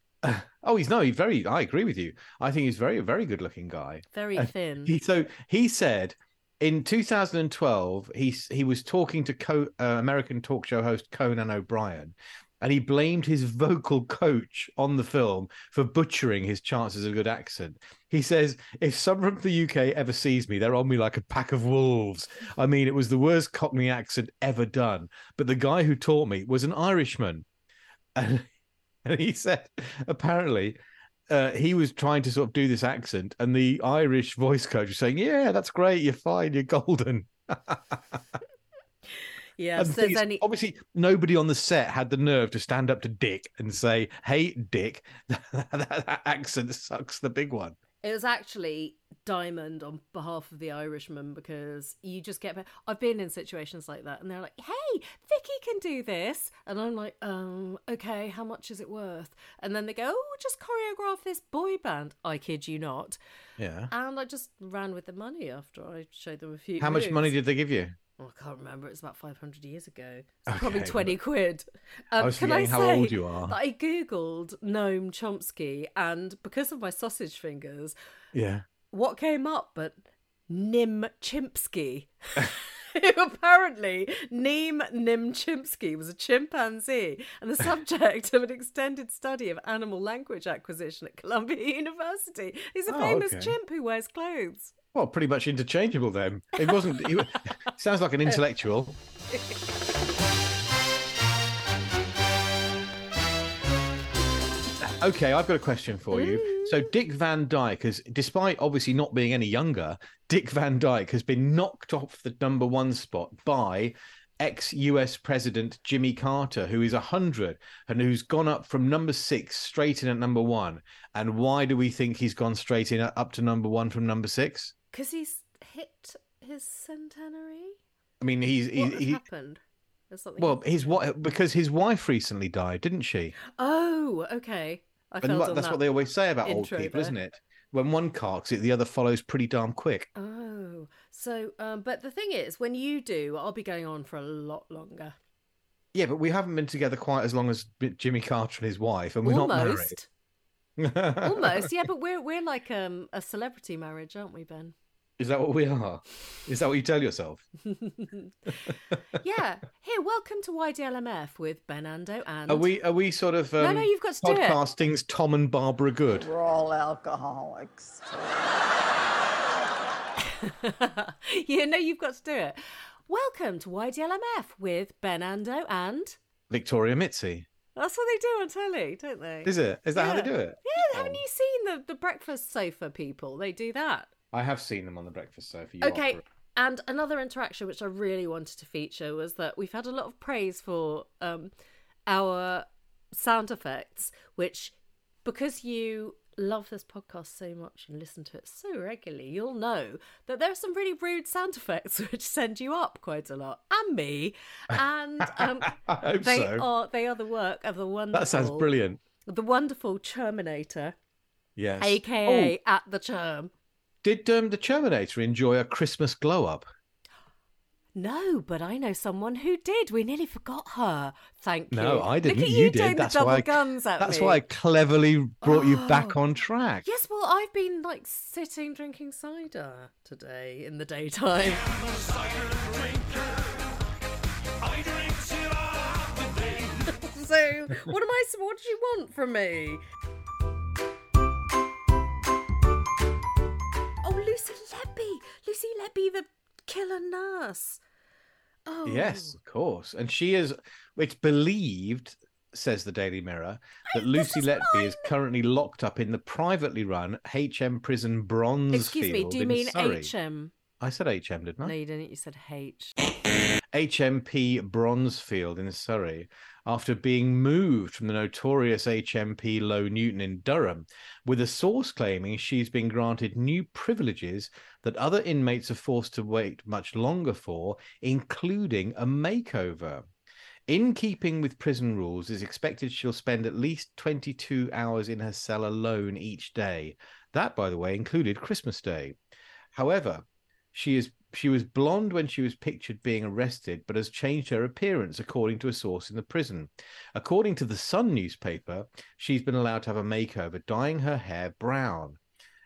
Oh, he's no, he's very. I agree with you. I think he's very a very good looking guy. Very Uh, thin. He, so he said in 2012 he s- he was talking to co- uh, American talk show host Conan O'Brien and he blamed his vocal coach on the film for butchering his chances of a good accent. He says, "If someone from the UK ever sees me, they're on me like a pack of wolves. I mean, it was the worst Cockney accent ever done, but the guy who taught me was an Irishman." And, and he said, apparently, uh, he was trying to sort of do this accent, and the Irish voice coach was saying, "Yeah, that's great. You're fine. You're golden." yeah, And um, so the there's thing is, only obviously nobody on the set had the nerve to stand up to Dick and say, "Hey, Dick, that, that accent sucks. The big one." It was actually Diamond on behalf of the Irishman because you just get. I've been in situations like that, and they're like, "Hey, Vicky can do this," and I'm like, "Um, okay, how much is it worth?" And then they go, "Oh, just choreograph this boy band." I kid you not, Yeah. and I just ran with the money after I showed them a few. How much money moves. did they give you? Oh, I can't remember. It was about 500 years ago. It's probably Okay. 20 quid. Um, I was can I forgetting how old say you are. that I Googled Noam Chomsky, and because of my sausage fingers, Yeah. what came up but Nim Chimpsky. who apparently Neem Nim Chimpsky was a chimpanzee and the subject of an extended study of animal language acquisition at Columbia University. He's a Oh, famous okay. chimp who wears clothes. Well, pretty much interchangeable then. It wasn't. It sounds like an intellectual. Okay, I've got a question for you. So, Dick Van Dyke has, despite obviously not being any younger, Dick Van Dyke has been knocked off the number one spot by ex US President Jimmy Carter, who is 100 and who's gone up from number six straight in at number one. And why do we think he's gone straight in at- up to number one from number six? Because he's hit his centenary? I mean, he's. he- What has he, happened? There's something well, his what because his wife recently died, didn't she? Oh, okay. I And felt what, on that's that. what they always say about old intro people, there. isn't it? When one carks it, the other follows pretty damn quick. Oh, so um, but the thing is, when you do, I'll be going on for a lot longer. Yeah, but we haven't been together quite as long as B- Jimmy Carter and his wife, and we're Almost. not married. Almost, yeah, but we're we're like um, a celebrity marriage, aren't we, Ben? Is that what we are? Is that what you tell yourself? Yeah. Here, welcome to YDLMF with Ben Ando and Are we? Are we sort of? Um, No, no, you've got to do it. podcasting's Tom and Barbara Good. We're all alcoholics. yeah, no, you've got to do it. Welcome to YDLMF with Ben Ando and Victoria Mitzi. that's what they do on telly, don't they? Is it? Oh. Is that how they Yeah. do it? Yeah, haven't you seen the the breakfast sofa people? They do that. I have seen them on the breakfast sofa. You are Okay. correct. And another interaction which I really wanted to feature was that we've had a lot of praise for um, our sound effects, which because you love this podcast so much and listen to it so regularly, you'll know that there are some really rude sound effects which send you up quite a lot, and me. And um, I hope they so. are they are the work of the wonderful That sounds brilliant. the wonderful Terminator, Yes. aka Oh, at the Term. did um, the Terminator enjoy a Christmas glow up? No, but I know someone who did. We nearly forgot her. Thank you. No, I didn't. Look at you, you, did. doing That's the double why. I, guns at that's me. why I cleverly brought you back Oh. on track. Yes, well, I've been like sitting drinking cider today in the daytime. so, what am I? s- What do you want from me? Oh, Lucy Lebby, Lucy Lebby, the killer nurse. Oh, Yes, of course. And she is, it's believed, says the Daily Mirror, that Lucy is Letby is currently locked up in the privately run HM Prison Bronzefield. Excuse me. Do you in mean Surrey. HM? I said HM, didn't I? No, you didn't. You said H. HMP Bronzefield in Surrey after being moved from the notorious HMP Low Newton in Durham, with a source claiming she's been granted new privileges that other inmates are forced to wait much longer for, including a makeover. In keeping with prison rules, it's expected she'll spend at least 22 hours in her cell alone each day. That, by the way, included Christmas Day. However, she is she was blonde when she was pictured being arrested, but has changed her appearance according to a source in the prison. According to the Sun newspaper, she's been allowed to have a makeover, dyeing her hair brown.